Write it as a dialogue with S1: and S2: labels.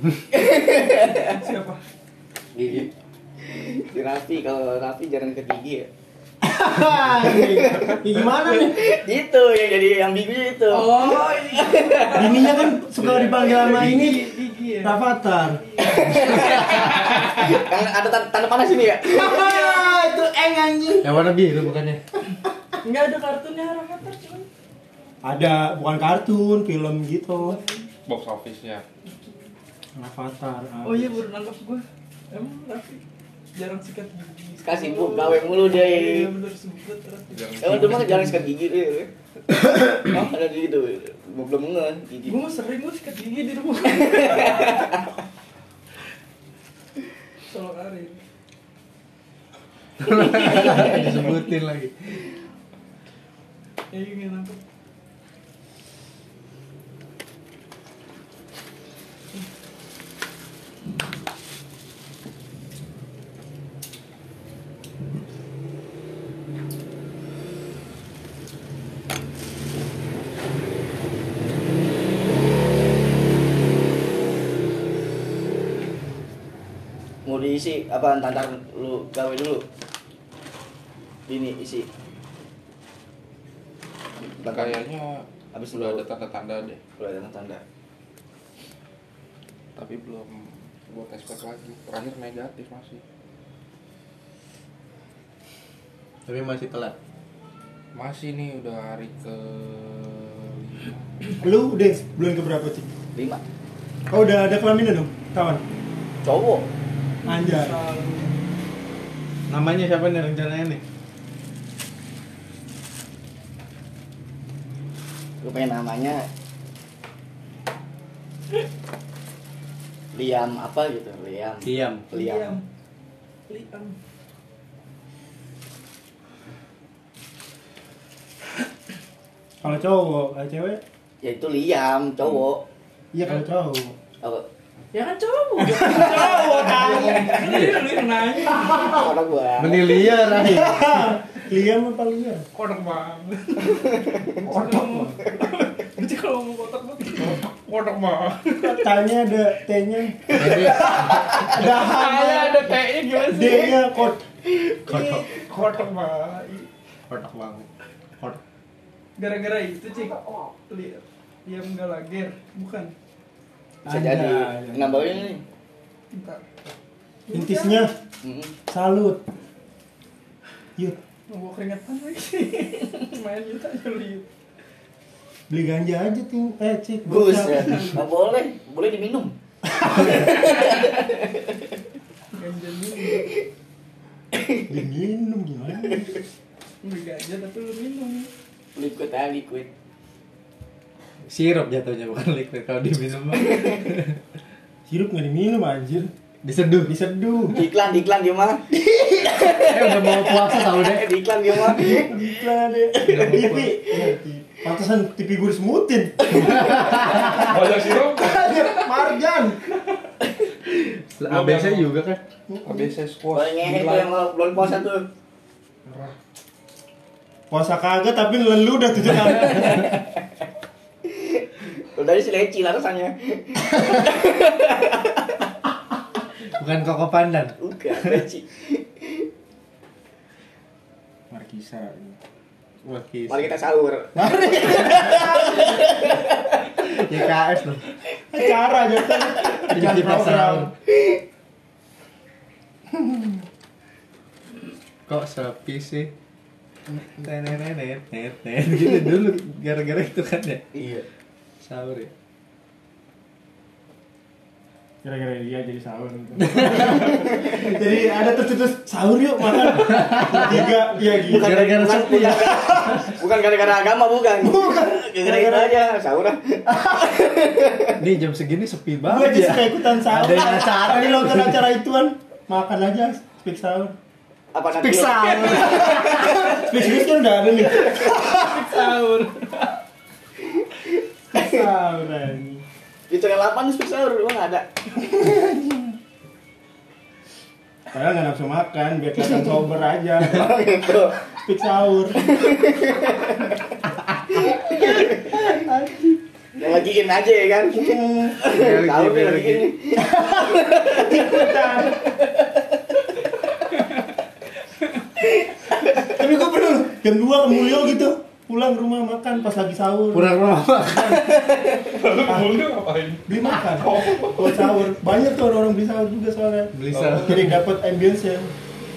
S1: Siapa?
S2: Gigi Di Raffi, kalau Raffi jarang sikat gigi ya
S3: Ini Ya, gimana nih?
S2: Gitu ya jadi ambigunya itu
S1: Oh, iya.
S3: Bininya kan suka dipanggil sama ini
S1: Gigi ya.
S3: Rafathar.
S2: Yang ada tan- tanda panas ini
S1: Iya.
S2: ya?
S3: Hahaha, itu eng anjing.
S4: Yang warna biru bukannya?
S1: Enggak ada kartunnya Rafathar cuman.
S3: Ada bukan kartun, film gitu.
S5: Box office-nya.
S3: Rafathar.
S1: Oh iya baru nangkap gua. Emang Raffi jarang sikat gigi.
S2: Sekarang sibuk, gawe mulu dia.
S1: Iya bener sibuk Raffi.
S2: Emang di rumah kan jarang sikat gigi eh. Emang ada gigi tuh Belum belum nge gigi
S1: Gua mah sering gua sikat gigi di rumah. Solo karir.
S4: Disebutin lagi.
S1: Ya ini nangkep.
S2: Mau diisi, apa ntar lu gawe dulu Ini isi Bentar.
S5: Kayaknya
S2: Habis
S5: udah
S2: dulu.
S5: ada tanda-tanda deh.
S2: Udah ada tanda
S5: Tapi belum gua tes pack lagi. Terakhir negatif masih.
S4: Tapi masih telat.
S5: Masih nih udah hari ke
S3: Lu udah bulan keberapa sih?
S2: Lima
S3: Oh udah ada kelaminnya dong, kawan.
S2: Cowok
S3: Anjay.
S1: Selalu.
S4: Namanya siapa nih rencananya nih?
S2: Gue pengen namanya Liam apa gitu Liam
S4: Diam.
S2: Liam
S1: Liam. Liam.
S3: Kalau cowok, kalau cewek,
S2: Ya itu Liam cowok
S3: iya kalau cowok.
S2: Apa?
S1: Ya kan cowok. Cowok tahu. Ini Eh, lu yang nanya.
S2: Orang gua
S4: Meniliar aja.
S3: Liam apa liar?
S1: Kotak banget. Kotak. Jadi kalau mau kotak banget. Kotak banget.
S3: Tanya ada T-nya,
S4: Jadi
S3: ada
S1: Kayak
S3: H-nya,
S1: ada kayaknya gimana sih?
S3: D-nya kot.
S4: kotak
S1: Kotak banget.
S4: kotak banget. Kotak.
S1: Gara-gara itu cik. Lihat. Liam Gallagher. Bukan.
S2: Bisa jadi
S3: Anjay.
S2: Nambahin nih
S1: Bentar.
S3: Intisnya
S2: Mm-mm.
S3: salut. Yuk,
S1: Nunggu keringetan lagi. Main juta aja lu yuk.
S3: beli ganja aja ting. Eh, cik.
S2: Gus
S3: bocah.
S2: ya Nggak boleh Boleh diminum
S1: Ganja minum.
S3: Diminum gimana?
S1: Beli ganja tapi lu minum.
S2: Liquid aja liquid
S4: Sirup jatuhnya bukan liquid kalau diminum mah.
S3: Sirup nggak diminum anjir.
S4: diseduh.
S3: Diseduh.
S2: Di iklan di iklan gimana?
S4: Eh udah mau puasa tau deh.
S2: Di iklan gimana?
S3: Iklan deh. Tipi. Iya, Pantesan tipi gue disemutin. Iya,
S5: Banyak sirup.
S3: Marjan.
S4: ABC juga kan.
S5: ABC squash.
S2: Boleh ngehe tuh yang kalau bulan puasa tuh
S3: Puasa kagak tapi lelu dah tujuh kali.
S2: Udah sih leci lah rasanya
S4: Bukan koko pandan.
S2: Bukan leci
S3: Markisa.
S4: Wakis.
S2: Mari kita sahur
S4: YKS loh.
S3: Acara aja. Acara
S4: Jadi
S3: program.
S4: penasaran. Kok sepi sih? Tenenenet, nenet, gitu dulu gara-gara itu kan ya
S2: Iya
S4: sahur ya.
S1: Kira-kira dia jadi sahur.
S3: gitu. Jadi ada tercetus sahur yuk makan. Tiga ya gitu.
S2: Bukan
S4: Gara-gara
S2: bukan-
S4: sakti ya.
S2: Bukan gara-gara agama bukan. Bukan. Gara-gara itu aja.
S6: sahur ah.
S4: Nih jam segini sepi
S3: Gue
S4: banget
S3: aja
S4: ya.
S3: suka ikutan sahur.
S4: Ada yang acara.
S3: Tadi nonton acara ituan makan aja speak sahur.
S2: Apa nanti?
S4: Speak sound.
S3: Speak English kan udah ada nih.
S1: Sahur.
S3: Speak sahur anjing.
S2: Di channel 8 speak sahur emang ada.
S3: Padahal nggak nafsu makan, biar kelihatan sober aja.
S6: Oh, gitu.
S3: Speak sahur.
S2: Yang lagiin aja ya kan. Tahu nih lagi ini.
S3: Tapi gue pernah loh, jam 2 ke Mulyo gitu pulang ke rumah makan pas lagi sahur
S4: Kurang lama.
S1: Lalu mulutnya ngapain?
S3: beli makan buat sahur banyak tuh orang, -orang beli sahur juga soalnya
S4: Beli sahur.
S3: jadi dapat ambience ya